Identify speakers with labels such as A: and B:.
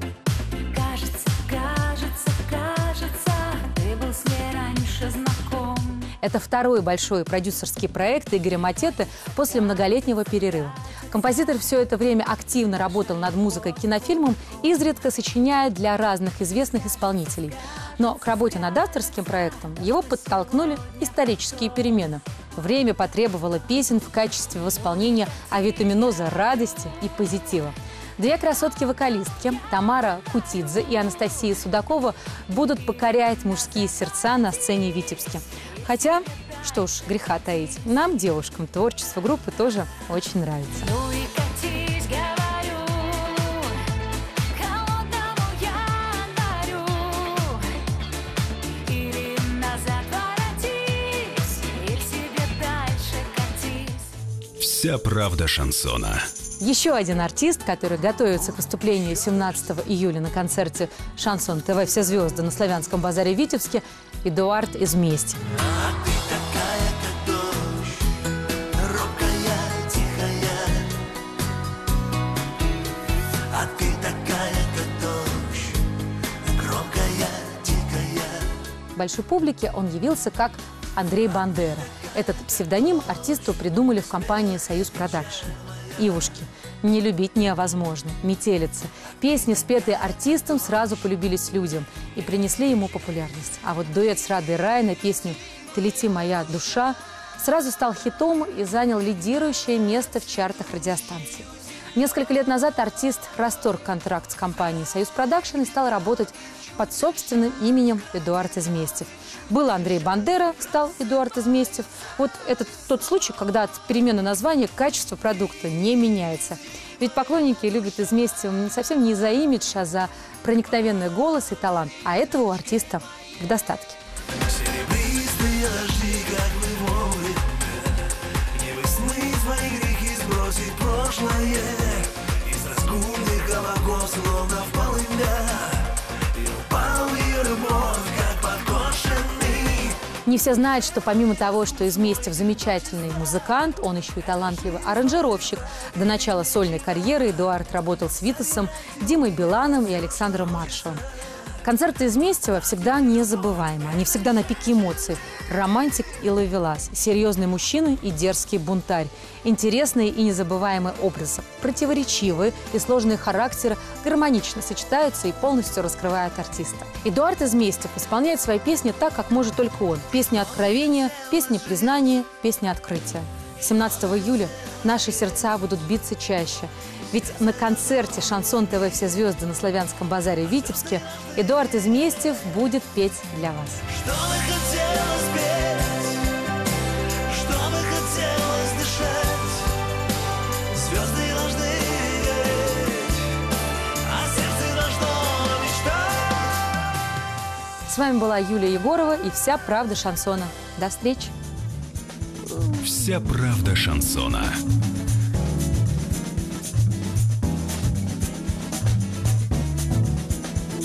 A: Кажется, кажется, кажется Ты был с ней раньше знаком
B: Это второй большой продюсерский проект Игоря Матеты после многолетнего перерыва. Композитор все это время активно работал над музыкой к кинофильмам, изредка сочиняя для разных известных исполнителей. Но к работе над авторским проектом его подтолкнули исторические перемены. Время потребовало песен в качестве восполнения авитаминоза радости и позитива. Две красотки-вокалистки, Тамара Кутидзе и Анастасия Судакова, будут покорять мужские сердца на сцене в Витебске. Хотя, что уж греха таить, нам, девушкам, творчество группы тоже очень нравится.
A: Ну и катись, говорю Холодному я дарю Или назад воротись И к себе дальше катись
C: Вся правда шансона.
B: Еще один артист, который готовится к выступлению 17 июля на концерте «Шансон ТВ. Все звезды» на Славянском базаре в Витебске – Эдуард из Большой публике он явился как Андрей Бандера. Этот псевдоним артисту придумали в компании «Союз Продакшн». Ивушки. «Не любить невозможно», «Метелица». Песни, спетые артистом, сразу полюбились людям и принесли ему популярность. А вот дуэт с Радой Рай на песню «Ты лети, моя душа» сразу стал хитом и занял лидирующее место в чартах радиостанции. Несколько лет назад артист расторг контракт с компанией «Союз Продакшн» и стал работать под собственным именем Эдуард Изместьев. Был Андрей Бандера, стал Эдуард Изместьев. Вот это тот случай, когда от перемены названия качество продукта не меняется. Ведь поклонники любят Изместьева не совсем не за имидж, а за проникновенный голос и талант. А этого у артиста в достатке.
D: Серебристые дожди, как мы море, Не весны твои грехи сбросить прошлое Из разгульных головов, словно в полымя
B: Не все знают, что помимо того, что из Местев замечательный музыкант, он еще и талантливый аранжировщик. До начала сольной карьеры Эдуард работал с Витасом, Димой Биланом и Александром Маршалом. Концерты из Местева всегда незабываемы. Они всегда на пике эмоций. Романтик и ловелас. Серьезный мужчина и дерзкий бунтарь. Интересные и незабываемые образы. Противоречивые и сложные характеры гармонично сочетаются и полностью раскрывают артиста. Эдуард Изместьев исполняет свои песни так, как может только он. Песни откровения, песни признания, песни открытия. 17 июля наши сердца будут биться чаще. Ведь на концерте «Шансон ТВ. Все звезды» на Славянском базаре в Витебске Эдуард Изместьев будет петь для вас.
D: Что бы хотелось петь, что бы хотелось дышать, звезды должны гореть, а сердце должно мечтать.
B: С вами была Юлия Егорова и вся правда шансона. До встречи!
C: Вся правда шансона.